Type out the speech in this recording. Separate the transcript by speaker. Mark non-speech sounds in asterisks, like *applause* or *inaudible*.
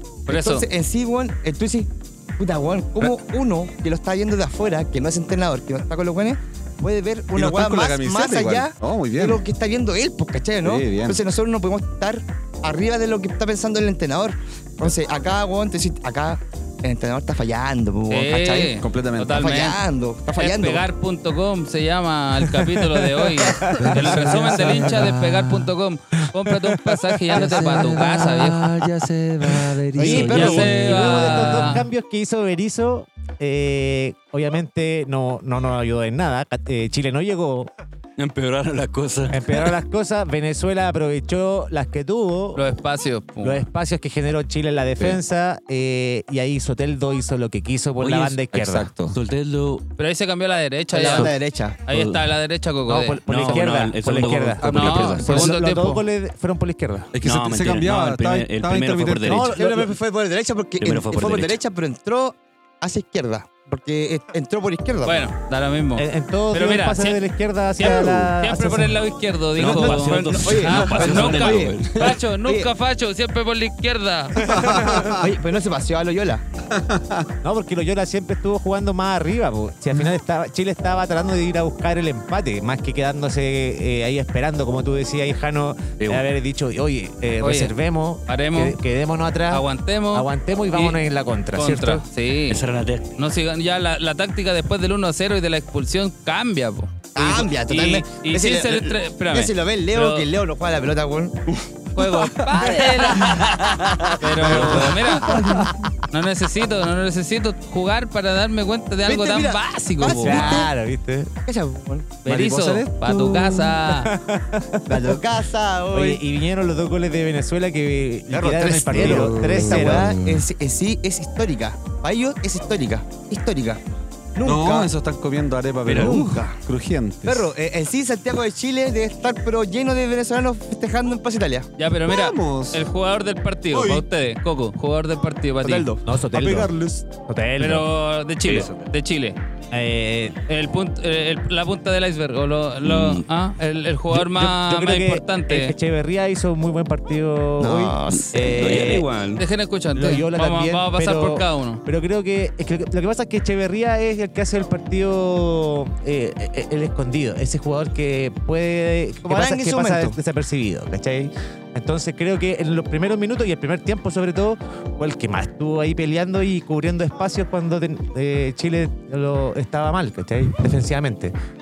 Speaker 1: Por eso,
Speaker 2: Entonces, en sí, weón, eh, tú dices, puta, weón, ¿cómo
Speaker 3: Ah.
Speaker 2: uno que lo está viendo de afuera, que no es entrenador, que no está con los weones, puede ver
Speaker 3: no
Speaker 2: una
Speaker 3: están
Speaker 2: weá
Speaker 3: con la
Speaker 2: más,
Speaker 3: camiseta
Speaker 2: más
Speaker 3: igual.
Speaker 2: allá
Speaker 3: Oh, muy
Speaker 2: de
Speaker 3: bien.
Speaker 2: lo que está viendo él, pues, ¿cachai, no?
Speaker 3: Sí, bien.
Speaker 2: Entonces, nosotros no podemos estar arriba de lo que está pensando el entrenador. Entonces, acá, weón, te decís, acá el entrenador está fallando, pues, weón,
Speaker 1: Sí.
Speaker 2: ¿cachai?
Speaker 3: Completamente.
Speaker 2: Está
Speaker 1: eh, Totalmente.
Speaker 2: fallando, está fallando.
Speaker 1: despegar.com se llama el capítulo de hoy. El resumen del hincha despegar.com. Cómprate un pasaje y ándate para tu casa, viejo.
Speaker 2: ya se va
Speaker 4: Oye,
Speaker 1: Sí,
Speaker 4: pero
Speaker 1: ya
Speaker 4: y luego
Speaker 1: se
Speaker 4: de estos
Speaker 1: va.
Speaker 4: dos cambios que hizo Berizzo, eh, obviamente no, no nos ayudó en nada. Eh, Chile no llegó,
Speaker 5: Empeoraron las cosas.
Speaker 4: empeoraron las cosas. Venezuela aprovechó las que tuvo,
Speaker 1: Los espacios. pum.
Speaker 4: los espacios que generó Chile en la defensa, eh, y ahí Soteldo hizo lo que quiso por la
Speaker 5: Oye,
Speaker 4: banda izquierda.
Speaker 3: Exacto.
Speaker 5: Soltelo.
Speaker 1: Pero ahí se cambió a la derecha.
Speaker 2: la
Speaker 1: ya.
Speaker 2: banda derecha.
Speaker 1: Ahí está, a la derecha, Coco.
Speaker 4: No,
Speaker 1: de-
Speaker 4: por, por la
Speaker 5: No,
Speaker 4: izquierda.
Speaker 5: no, el- el
Speaker 4: por la
Speaker 5: segundo gol
Speaker 4: izquierda.
Speaker 5: fue por la
Speaker 1: No,
Speaker 5: izquierda.
Speaker 4: Por eso
Speaker 1: Segundo
Speaker 4: los
Speaker 1: tiempo.
Speaker 4: dos goles fueron por la izquierda.
Speaker 3: Es que
Speaker 5: No,
Speaker 3: se- se,
Speaker 5: mentira,
Speaker 3: cambiaba.
Speaker 5: no, el primer- el primero
Speaker 3: estaba,
Speaker 5: fue por
Speaker 3: intermitente.
Speaker 5: derecha.
Speaker 2: No, lo- lo- fue por derecha porque
Speaker 5: Primero
Speaker 2: en-
Speaker 5: fue
Speaker 2: fue,
Speaker 5: por
Speaker 2: por
Speaker 5: derecha.
Speaker 2: derecha, pero entró hacia izquierda. Porque eh, entró por izquierda.
Speaker 1: Bueno, da lo mismo.
Speaker 4: En, en todos
Speaker 1: Pero
Speaker 4: los
Speaker 1: mira,
Speaker 4: pases
Speaker 1: sie-
Speaker 4: de la izquierda hacia
Speaker 1: Siempre,
Speaker 4: la.
Speaker 1: siempre
Speaker 4: hacia-
Speaker 1: por el lado izquierdo, dijo.
Speaker 5: No, no,
Speaker 1: Fue-
Speaker 5: no,
Speaker 1: no-
Speaker 5: oye,
Speaker 1: ah,
Speaker 5: no, pasión
Speaker 1: nunca,
Speaker 5: del-
Speaker 1: oye, Facho, nunca
Speaker 2: Oye.
Speaker 1: Facho, siempre por la izquierda.
Speaker 2: *laughs* Oye, pero no se paseó a Loyola.
Speaker 4: No, porque Loyola siempre estuvo jugando más arriba. po. Si al
Speaker 1: Mm.
Speaker 4: final estaba, Chile estaba tratando de ir a buscar el empate, más que quedándose eh, ahí esperando, como tú decías, ahí, Jano,
Speaker 5: Sí,
Speaker 4: de haber dicho, oye, eh,
Speaker 1: Oye,
Speaker 4: reservemos,
Speaker 1: paremos,
Speaker 4: qued- quedémonos atrás,
Speaker 1: Aguantemos.
Speaker 4: aguantemos y vámonos en la contra,
Speaker 1: Contra,
Speaker 4: ¿cierto?
Speaker 1: sí.
Speaker 5: Esa era la técnica.
Speaker 1: No, siga- juegan, ya la, la táctica después del 1 a 0 y de la expulsión cambia, po.
Speaker 2: Cambia,
Speaker 1: Y-
Speaker 2: totalmente.
Speaker 1: Y, y
Speaker 2: Messi
Speaker 1: sin
Speaker 2: le-
Speaker 1: ser estre- espérame.
Speaker 2: Messi lo ve el Leo,
Speaker 1: Pero-
Speaker 2: que el Leo no juega la pelota, weón. *laughs*
Speaker 1: juego pádel. Pero mira, no necesito, no necesito jugar para darme cuenta de algo
Speaker 2: Viste,
Speaker 1: tan
Speaker 2: mira,
Speaker 1: básico. po.
Speaker 2: fácil.
Speaker 4: Claro, ¿viste?
Speaker 2: Calla, weón.
Speaker 1: Berizzo,
Speaker 3: mariposa,
Speaker 1: pa' tu
Speaker 2: *laughs*
Speaker 1: casa.
Speaker 2: Va a tu casa,
Speaker 4: Oye,
Speaker 2: hoy.
Speaker 4: y vinieron los dos goles de Venezuela que
Speaker 2: Claro,
Speaker 4: liquidaron el
Speaker 2: 3-0.
Speaker 4: partido.
Speaker 2: Esa
Speaker 4: 3-0.
Speaker 2: weá en sí, en sí es histórica. Para ellos es histórica. Histórica. Nunca.
Speaker 3: No, eso están comiendo arepa, pero,
Speaker 2: Pero
Speaker 3: uh,
Speaker 2: nunca.
Speaker 3: crujientes.
Speaker 2: Perro, eh, en sí Santiago de Chile debe estar pero lleno de venezolanos festejando en Paz Italia.
Speaker 1: Ya, pero mira,
Speaker 3: Vamos.
Speaker 1: el jugador del partido,
Speaker 3: Uy.
Speaker 1: para ustedes, Coco, jugador del partido para ti.
Speaker 3: Soteldo.
Speaker 4: No,
Speaker 3: A
Speaker 4: Soteldo.
Speaker 3: pegarles.
Speaker 4: Soteldo.
Speaker 1: Pero de Chile,
Speaker 5: Eso.
Speaker 1: de Chile.
Speaker 4: Eh,
Speaker 1: El punto, eh, el- la punta del iceberg, o lo, lo- ah, el, el jugador
Speaker 4: Mm. yo-
Speaker 1: más,
Speaker 4: yo creo
Speaker 1: más
Speaker 4: que
Speaker 1: importante.
Speaker 4: Echeverría hizo un muy buen partido
Speaker 2: No,
Speaker 4: hoy.
Speaker 2: sí.
Speaker 4: Eh,
Speaker 5: igual.
Speaker 1: Dejen escuchar,
Speaker 4: Lo Yola
Speaker 1: vamos,
Speaker 4: también,
Speaker 1: vamos a pasar
Speaker 4: pero-
Speaker 1: por cada uno.
Speaker 4: Pero creo que, es que lo que lo que pasa es que Echeverría es el que hace el partido eh, eh, el escondido, ese jugador que puede que
Speaker 2: Como
Speaker 4: pasa,
Speaker 2: Arangui en
Speaker 4: que
Speaker 2: su
Speaker 4: pasa
Speaker 2: momento.
Speaker 4: desapercibido, ¿cachai? Entonces creo que en los primeros minutos y el primer tiempo sobre todo fue el que más estuvo ahí peleando y cubriendo espacios cuando ten- eh, Chile lo estaba mal, ¿cachai? Defensivamente.